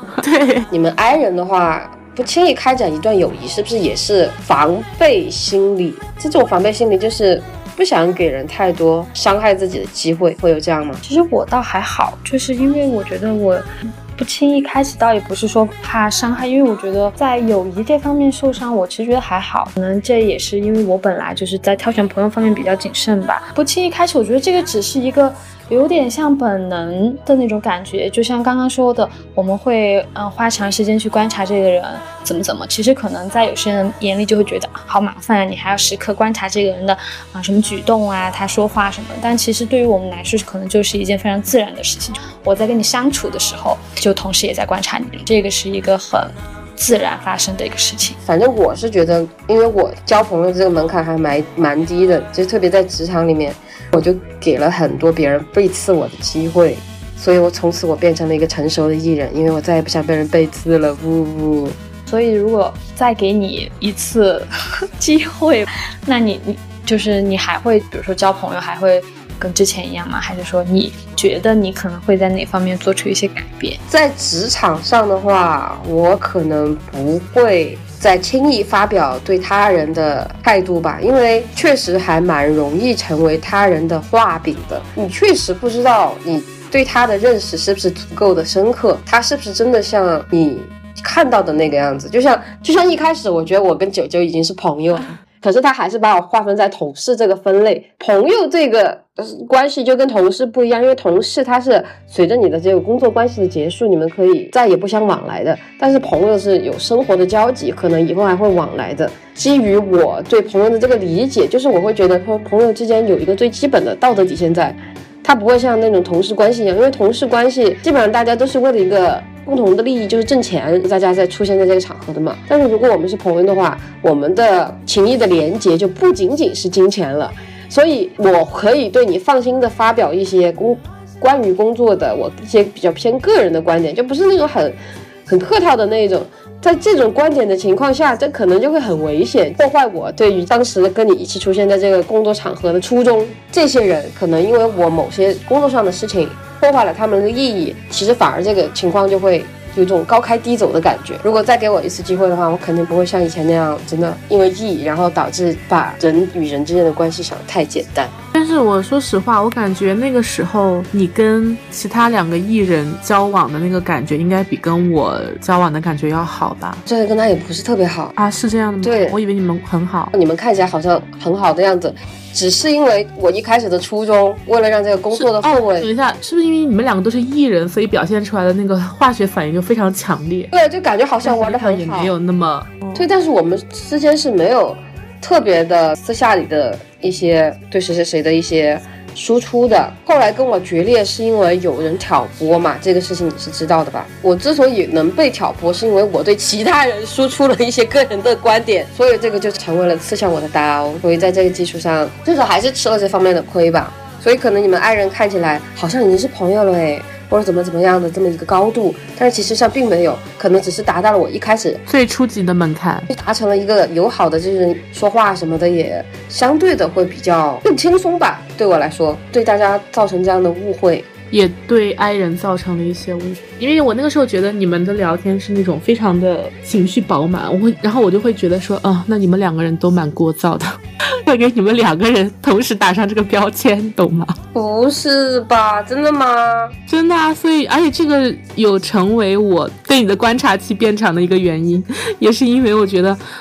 对，你们爱人的话。不轻易开展一段友谊，是不是也是防备心理？这种防备心理就是不想给人太多伤害自己的机会，会有这样吗？其实我倒还好，就是因为我觉得我不轻易开始，倒也不是说怕伤害，因为我觉得在友谊这方面受伤，我其实觉得还好。可能这也是因为我本来就是在挑选朋友方面比较谨慎吧，不轻易开始。我觉得这个只是一个。有点像本能的那种感觉，就像刚刚说的，我们会嗯花长时间去观察这个人怎么怎么。其实可能在有些人眼里就会觉得好麻烦啊，你还要时刻观察这个人的啊什么举动啊，他说话什么。但其实对于我们来说，可能就是一件非常自然的事情。我在跟你相处的时候，就同时也在观察你，这个是一个很自然发生的一个事情。反正我是觉得，因为我交朋友这个门槛还蛮蛮低的，就特别在职场里面。我就给了很多别人背刺我的机会，所以我从此我变成了一个成熟的艺人，因为我再也不想被人背刺了。呜呜。所以如果再给你一次 机会，那你你就是你还会比如说交朋友还会跟之前一样吗？还是说你觉得你可能会在哪方面做出一些改变？在职场上的话，我可能不会。在轻易发表对他人的态度吧，因为确实还蛮容易成为他人的画饼的。你确实不知道你对他的认识是不是足够的深刻，他是不是真的像你看到的那个样子。就像就像一开始，我觉得我跟九九已经是朋友。可是他还是把我划分在同事这个分类，朋友这个关系就跟同事不一样，因为同事他是随着你的这个工作关系的结束，你们可以再也不相往来的。但是朋友是有生活的交集，可能以后还会往来的。基于我对朋友的这个理解，就是我会觉得说朋友之间有一个最基本的道德底线在，他不会像那种同事关系一样，因为同事关系基本上大家都是为了一个。共同的利益就是挣钱，大家在出现在这个场合的嘛。但是如果我们是朋友的话，我们的情谊的连接就不仅仅是金钱了。所以我可以对你放心的发表一些工关于工作的我一些比较偏个人的观点，就不是那种很很客套的那种。在这种观点的情况下，这可能就会很危险，破坏我对于当时跟你一起出现在这个工作场合的初衷。这些人可能因为我某些工作上的事情。破坏了他们的意义，其实反而这个情况就会有一种高开低走的感觉。如果再给我一次机会的话，我肯定不会像以前那样，真的因为意义，然后导致把人与人之间的关系想得太简单。但是我说实话，我感觉那个时候你跟其他两个艺人交往的那个感觉，应该比跟我交往的感觉要好吧？这个跟他也不是特别好啊，是这样的吗？对，我以为你们很好，你们看起来好像很好的样子。只是因为我一开始的初衷，为了让这个工作的氛围，等一下，是不是因为你们两个都是艺人，所以表现出来的那个化学反应就非常强烈？对，就感觉好像玩的很好，也没有那么对。但是我们之间是没有特别的私下里的一些对谁谁谁的一些。输出的，后来跟我决裂是因为有人挑拨嘛，这个事情你是知道的吧？我之所以能被挑拨，是因为我对其他人输出了一些个人的观点，所以这个就成为了刺向我的刀。所以在这个基础上，至少还是吃了这方面的亏吧。所以可能你们爱人看起来好像已经是朋友了诶。或者怎么怎么样的这么一个高度，但是其实上并没有，可能只是达到了我一开始最初级的门槛，就达成了一个友好的，就是说话什么的也相对的会比较更轻松吧。对我来说，对大家造成这样的误会。也对爱人造成了一些误，因为我那个时候觉得你们的聊天是那种非常的情绪饱满，我会，然后我就会觉得说，啊，那你们两个人都蛮聒噪的，要给你们两个人同时打上这个标签，懂吗？不是吧？真的吗？真的啊！所以，而且这个有成为我对你的观察期变长的一个原因，也是因为我觉得，